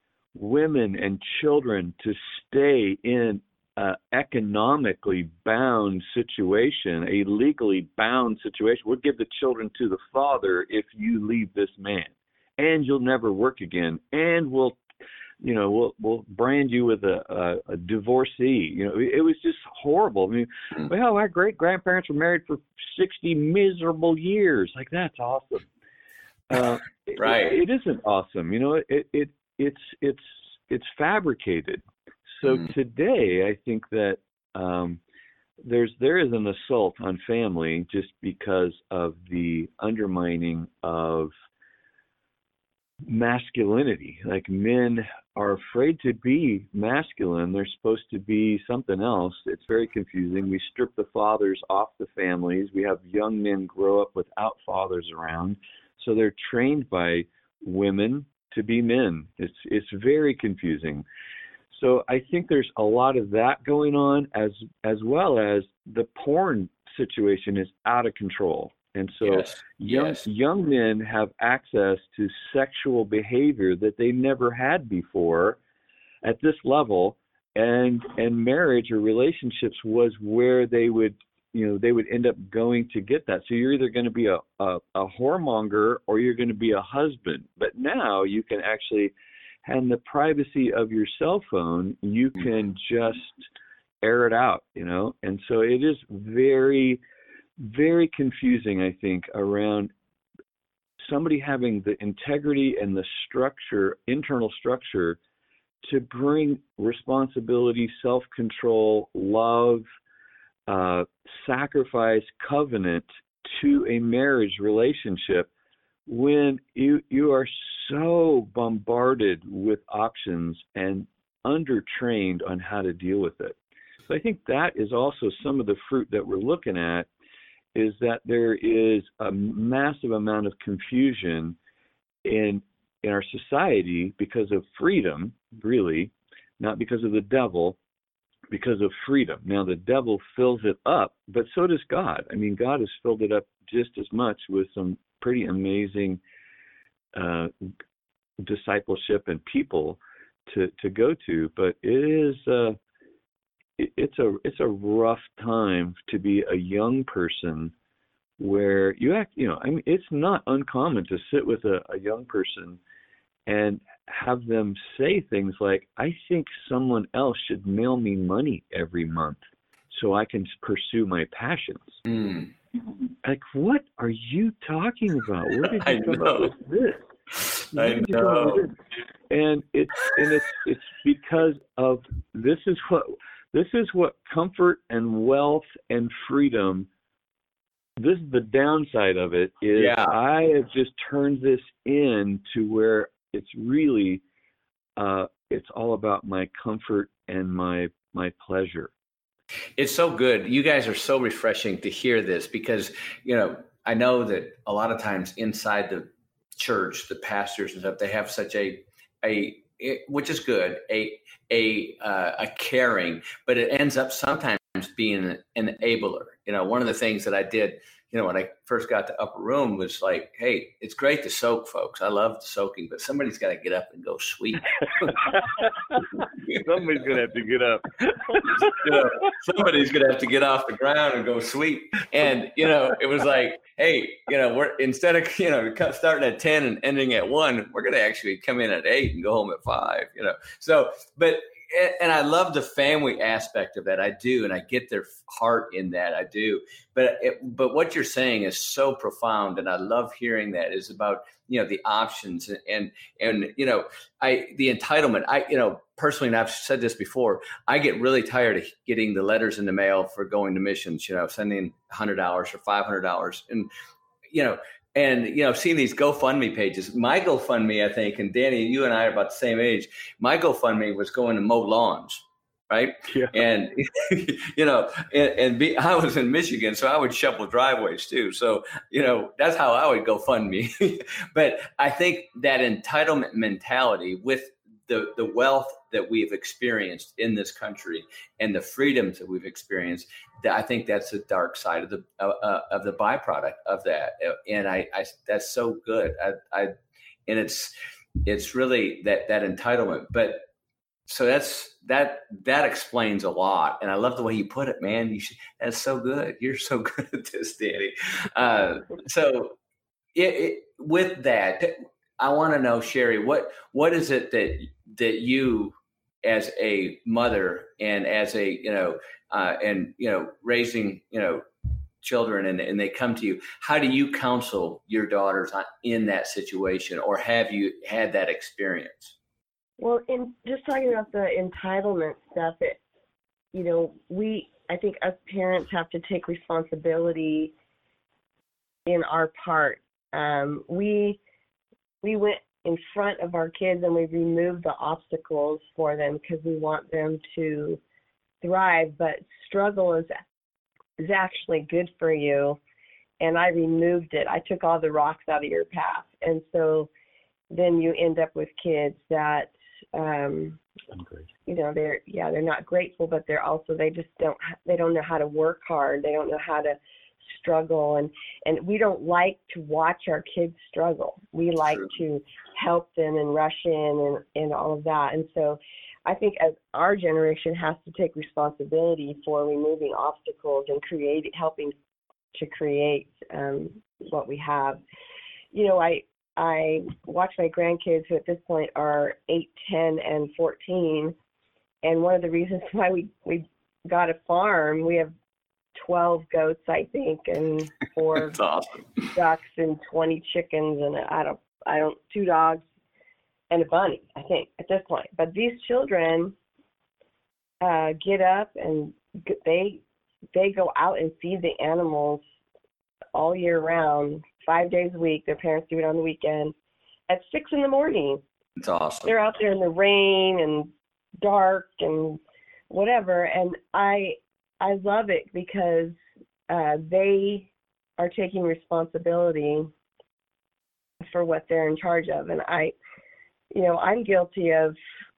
women and children to stay in an economically bound situation, a legally bound situation. We'll give the children to the father if you leave this man, and you'll never work again, and we'll you know, we'll we'll brand you with a, a, a divorcee. You know, it was just horrible. I mean, mm. well, our great grandparents were married for sixty miserable years. Like that's awesome. Uh, right. It, it isn't awesome. You know, it it it's it's it's fabricated. So mm. today, I think that um, there's there is an assault on family just because of the undermining of masculinity. Like men are afraid to be masculine. They're supposed to be something else. It's very confusing. We strip the fathers off the families. We have young men grow up without fathers around. So they're trained by women to be men. It's it's very confusing. So I think there's a lot of that going on as as well as the porn situation is out of control. And so yes. young yes. young men have access to sexual behavior that they never had before at this level and and marriage or relationships was where they would you know they would end up going to get that so you're either going to be a, a, a whoremonger or you're going to be a husband but now you can actually and the privacy of your cell phone you can just air it out you know and so it is very very confusing, I think, around somebody having the integrity and the structure, internal structure, to bring responsibility, self control, love, uh, sacrifice, covenant to a marriage relationship when you you are so bombarded with options and undertrained on how to deal with it. So I think that is also some of the fruit that we're looking at is that there is a massive amount of confusion in in our society because of freedom, really, not because of the devil, because of freedom. Now the devil fills it up, but so does God. I mean, God has filled it up just as much with some pretty amazing uh, discipleship and people to to go to, but it is. Uh, it's a it's a rough time to be a young person where you act you know i mean it's not uncommon to sit with a, a young person and have them say things like i think someone else should mail me money every month so i can pursue my passions. Mm. like what are you talking about? Where did you come up with this? I know. And it's and it's it's because of this is what this is what comfort and wealth and freedom. This is the downside of it. Is yeah. I have just turned this in to where it's really, uh, it's all about my comfort and my my pleasure. It's so good. You guys are so refreshing to hear this because you know I know that a lot of times inside the church, the pastors and stuff, they have such a a it, which is good, a a uh, a caring, but it ends up sometimes being an enabler. You know, one of the things that I did you know, when I first got to Upper Room was like, hey, it's great to soak, folks. I love soaking, but somebody's got to get up and go sweep. somebody's going to have to get up. you know, somebody's going to have to get off the ground and go sweep. And, you know, it was like, hey, you know, we're instead of, you know, starting at 10 and ending at one, we're going to actually come in at eight and go home at five, you know. So, but and I love the family aspect of that. I do, and I get their heart in that. I do. But it, but what you're saying is so profound, and I love hearing that. Is about you know the options and, and and you know I the entitlement. I you know personally, and I've said this before. I get really tired of getting the letters in the mail for going to missions. You know, sending hundred dollars or five hundred dollars, and you know and you know seeing these gofundme pages my gofundme i think and danny you and i are about the same age my gofundme was going to mow lawns right? Yeah. And you know, and, and be, I was in Michigan, so I would shovel driveways too. So you know, that's how I would go fund me. but I think that entitlement mentality with the the wealth that we've experienced in this country and the freedoms that we've experienced, I think that's the dark side of the uh, uh, of the byproduct of that. And I, I that's so good. I, I and it's it's really that that entitlement, but so that's that that explains a lot. And i love the way you put it man. You should, that's so good. You're so good at this danny. Uh, so it, it, with that i want to know sheri what what is it that that you as a mother and as a you know uh, and you know raising you know children and, and they come to you how do you counsel your daughters in that situation or have you had that experience well, in just talking about the entitlement stuff, it, you know, we, I think us parents have to take responsibility in our part. Um, we, we went in front of our kids and we remove the obstacles for them because we want them to thrive. But struggle is is actually good for you, and I removed it. I took all the rocks out of your path, and so then you end up with kids that um you know they're yeah they're not grateful but they're also they just don't they don't know how to work hard they don't know how to struggle and and we don't like to watch our kids struggle we like True. to help them and rush in and and all of that and so i think as our generation has to take responsibility for removing obstacles and create helping to create um what we have you know i I watch my grandkids, who at this point are 8, 10, and 14. And one of the reasons why we, we got a farm, we have 12 goats, I think, and four awesome. ducks and 20 chickens, and I don't, I don't, two dogs and a bunny, I think, at this point. But these children uh, get up and they they go out and feed the animals all year round five days a week. Their parents do it on the weekend at six in the morning. It's awesome. They're out there in the rain and dark and whatever, and I I love it because uh, they are taking responsibility for what they're in charge of, and I, you know, I'm guilty of,